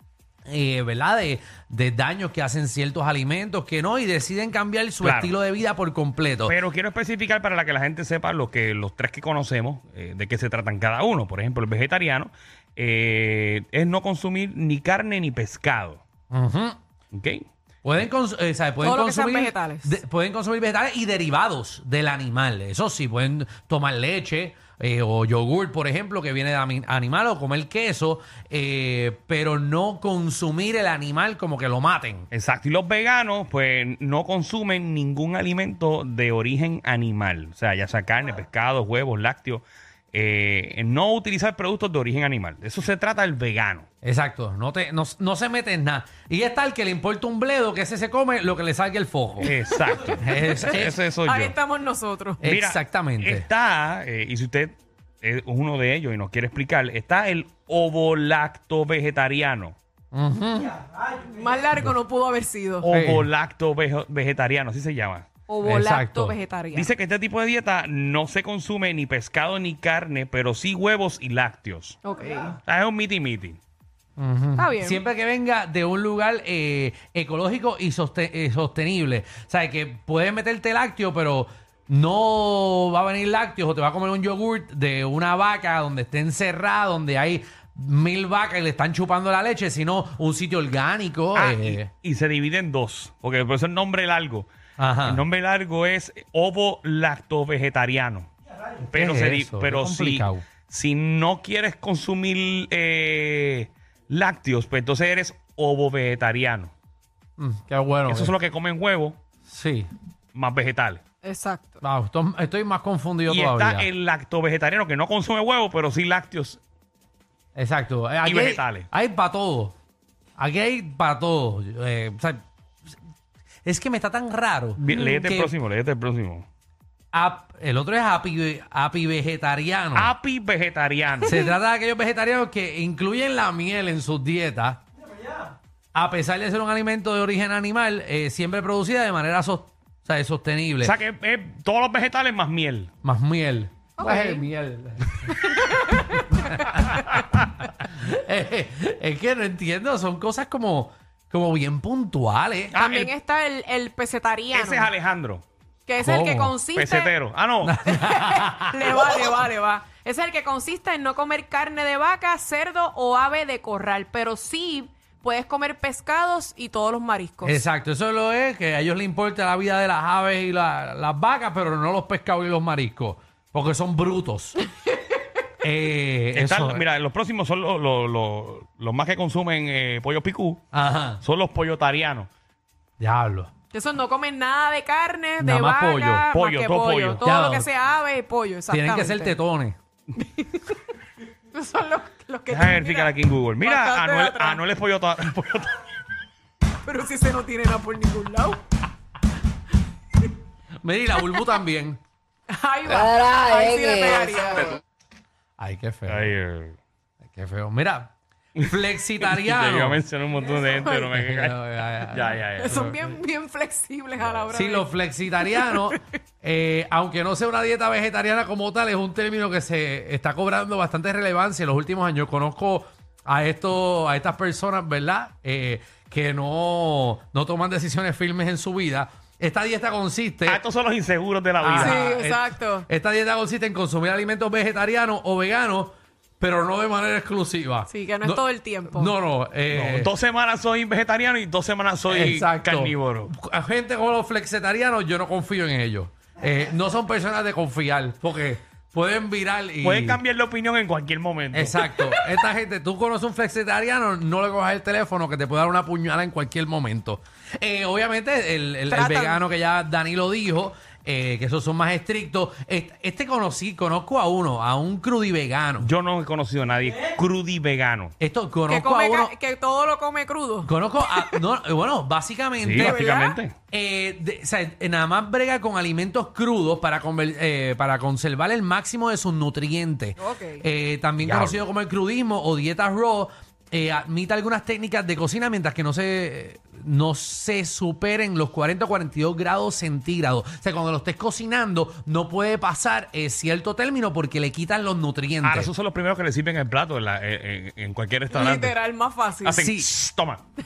eh, ¿verdad? De, de daños que hacen ciertos alimentos que no y deciden cambiar su Claro. estilo de vida por completo. Pero quiero especificar para la que la gente sepa lo que los tres que conocemos, eh, de qué se tratan cada uno. Por ejemplo, el vegetariano eh, es no consumir ni carne ni pescado, Ujú. ¿ok? Pueden, cons- eh, o sea, pueden Todo lo que sean consumir vegetales. de- pueden consumir vegetales y derivados del animal. Eso sí, pueden tomar leche eh, o yogur, por ejemplo, que viene de ami- animal o comer queso, eh, pero no consumir el animal como que lo maten. Exacto. Y los veganos, pues, no consumen ningún alimento de origen animal. O sea, ya sea carne, pescado, huevos, lácteos. Eh, no utilizar productos de origen animal. De eso se trata el vegano. Exacto, no, te, no, no se meten nada. Y es tal que le importa un bledo que ese se come lo que le salga el fojo. Eh, Exacto. Es- Ese- ese soy Ahí yo. Eh, estamos nosotros. Mira, Exactamente. Está, eh, y si usted es uno de ellos y nos quiere explicar, está el ovolacto vegetariano. Más largo no pudo haber sido. Oh, Ovolacto veje- vegetariano, así se llama. O volacto Exacto. vegetariano. Dice que este tipo de dieta no se consume ni pescado ni carne, pero sí huevos y lácteos. Ok. O sea, Ah, es un miti miti. Está bien. Siempre que venga de un lugar eh, ecológico y soste- eh, sostenible. O sea, que puedes meterte lácteo, pero no va a venir lácteos o te va a comer un yogurt de una vaca donde esté encerrada, donde hay mil vacas y le están chupando la leche, sino un sitio orgánico. Ah, eh, y, y se divide en dos, porque por eso el nombre largo. Ajá. El nombre largo es ovo vegetariano. Pero, es se di- eso? pero Qué si, complicado. si no quieres consumir eh, lácteos, pues entonces eres ovo vegetariano. mm, qué bueno. Eso es lo que comen huevos Sí. más vegetales. Exacto. Wow, esto- estoy más confundido y todavía. está el lacto vegetariano que no consume huevos, pero sí lácteos. Exacto. Eh, aquí hay- vegetales. Hay para todo. Aquí hay para todo. Eh, o sea, es que me está tan raro. Bien, léete el Mm, que próximo, léete el próximo. ap- el otro es api, api vegetariano. Api vegetariano. Se trata de aquellos vegetarianos que incluyen la miel en sus dietas. A pesar de ser un alimento de origen animal, eh, siempre producida de manera sos- o sea, O sostenible. sea que es todos los vegetales más miel. Más miel. Ok. miel. Eh, es que no entiendo, son cosas como, como bien puntuales. Ah, También el- está el, el pesetariano. Ese es Alejandro, que es el que ¿Cómo? consiste. pesetero. Ah, no. Le va, le va, le va. Es el que consiste en no comer carne de vaca, cerdo o ave de corral. Pero sí puedes comer pescados y todos los mariscos. Exacto, eso lo es, que a ellos les importa la vida de las aves y la- las vacas, pero no los pescados y los mariscos, porque son brutos. Eh, Están- eso- mira, los próximos son los, los- los- los más que consumen eh, pollo picú, Ajá, son los pollotarianos. diablo. Esos no comen nada de carne, Nada de más vaca, pollo, más pollo, que todo pollo. pollo. Todo Ya. lo que sea ave, pollo. Tienen que ser exactamente. tetones. Esos son los, los que... Déjame terminan verificar aquí en Google. Mira, bastante Anuel, atrás. Anuel es pollota- pollota- Pero si se no tiene nada por ningún lado. Mira, y la bulbu también. Ahí va. Ahí sí le Era, pegaría. Ay, qué feo. Ay, eh. Qué feo. Mira, Yo iba a Flexitariano. mencionar un montón de gente, pero me Ya, ya, Ya, ya, ya. Son bien, bien flexibles a la hora Sí, de... los flexitarianos, eh, aunque no sea una dieta vegetariana como tal, es un término que se está cobrando bastante relevancia en los últimos años. Conozco a estos, a estas personas, ¿verdad? Eh, que no, no toman decisiones firmes en su vida. Esta dieta consiste. Ah, estos son los inseguros de la Ajá, vida. Sí, exacto. et- Esta dieta consiste en consumir alimentos vegetarianos o veganos, pero no de manera exclusiva. Sí, que no es todo el tiempo. No, no. eh, No, dos semanas soy vegetariano y dos semanas soy Exacto. carnívoro. A gente como los flexetarianos, yo no confío en ellos. Eh, no son personas de confiar, porque pueden virar y. Pueden cambiar de opinión en cualquier momento. Exacto. Esta gente, tú conoces un flexitariano, no le cojas el teléfono que te puede dar una puñalada en cualquier momento. Eh, obviamente, el, el- el Tratan. vegano que ya Danilo dijo, eh, que esos son más estrictos. Este, este conocí, conozco a uno, a un crudivegano. Yo no he conocido a nadie crudi vegano. Esto que, conozco a come uno. ca- que todo lo come crudo. Conozco a. no, bueno, básicamente. Sí, básicamente. Eh, de- o sea, eh, nada más brega con alimentos crudos para, conver- eh, para conservar el máximo de sus nutrientes. Ok. Eh, también Diablo. conocido como el crudismo o dieta raw, eh, admite algunas técnicas de cocina mientras que no se, no se superen los 40 o 42 grados centígrados. O sea, cuando lo estés cocinando no puede pasar eh, cierto término porque le quitan los nutrientes. Ahora, Ah, esos son los primeros que le sirven el plato en, la- en- en- en cualquier restaurante. Literal, más fácil. Hacen, Sí. "Shh, toma.